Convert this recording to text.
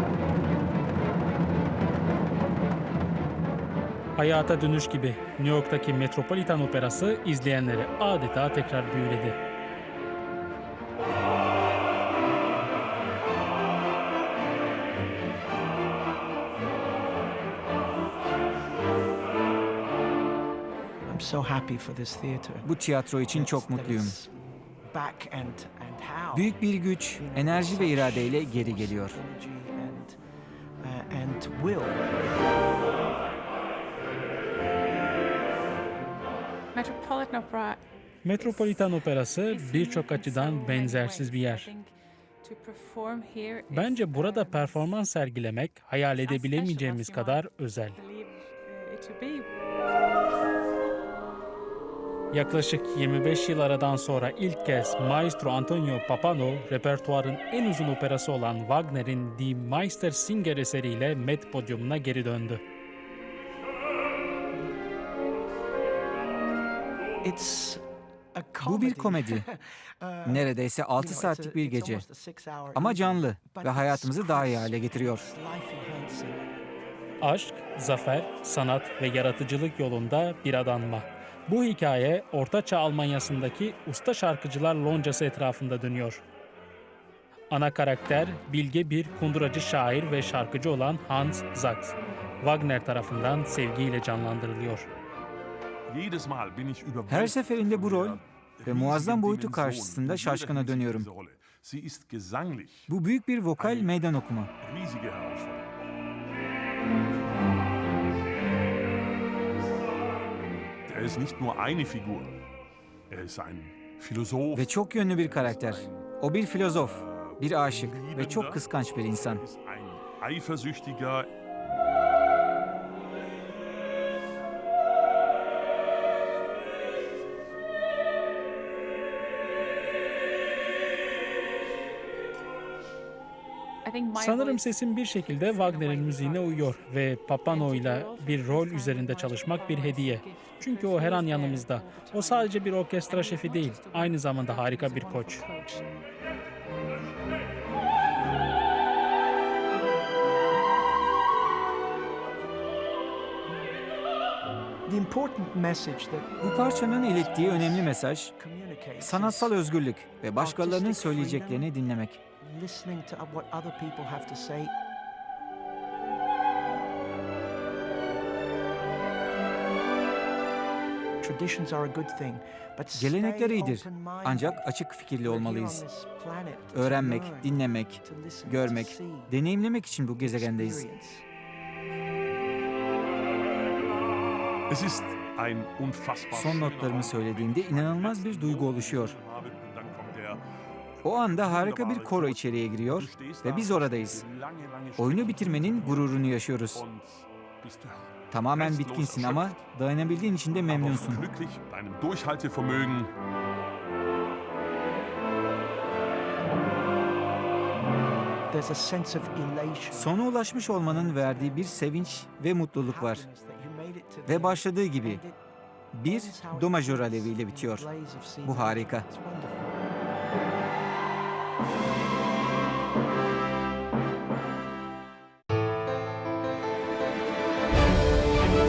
Hayata dönüş gibi New York'taki Metropolitan Operası izleyenleri adeta tekrar büyüledi. Bu tiyatro için çok mutluyum. Back and and how? Büyük bir güç, enerji ve iradeyle geri geliyor. Uh. Metropolitan Opera Metropolitan Operası birçok açıdan benzersiz bir yer. Bence burada performans sergilemek hayal edebilemeyeceğimiz kadar özel. Yaklaşık 25 yıl aradan sonra ilk kez Maestro Antonio Papano, repertuarın en uzun operası olan Wagner'in Die Meistersinger eseriyle Met podyumuna geri döndü. It's Bu bir komedi. Uh, Neredeyse you know, 6 it's a- saatlik bir gece. Ama canlı ve hayatımızı daha iyi hale getiriyor. Aşk, zafer, sanat ve yaratıcılık yolunda bir adanma. Bu hikaye Ortaçağ Almanya'sındaki usta şarkıcılar loncası etrafında dönüyor. Ana karakter bilge bir kunduracı şair ve şarkıcı olan Hans Sachs. Wagner tarafından sevgiyle canlandırılıyor. Her seferinde bu rol ve muazzam boyutu karşısında şaşkına dönüyorum. Bu büyük bir vokal meydan okuma. İst nicht nur eine Figur. Er ist ein Philosoph. Ve çok yönlü bir karakter. O bir filozof, bir aşık ve çok kıskanç bir insan. ein eifersüchtiger, Sanırım sesim bir şekilde Wagner'in müziğine uyuyor ve Papano'yla bir rol üzerinde çalışmak bir hediye. Çünkü o her an yanımızda. O sadece bir orkestra şefi değil, aynı zamanda harika bir koç. The important message that Bu parçanın ilettiği önemli mesaj, sanatsal özgürlük ve başkalarının söyleyeceklerini dinlemek. Listening to what other people have to say. Traditions are a good thing, but stay Gelenekler iyidir. Ancak açık fikirli olmalıyız. Öğrenmek, learn, dinlemek, to listen, to görmek, see, deneyimlemek için bu gezegendeyiz. experience. es ist ein unfassbar Son notlarımı söylediğimde inanılmaz bir duygu oluşuyor. O anda harika bir koro içeriye giriyor ve biz oradayız. Oyunu bitirmenin gururunu yaşıyoruz. Tamamen bitkinsin ama dayanabildiğin için de memnunsun. Sona ulaşmış olmanın verdiği bir sevinç ve mutluluk var. Ve başladığı gibi bir do majör aleviyle bitiyor. Bu harika.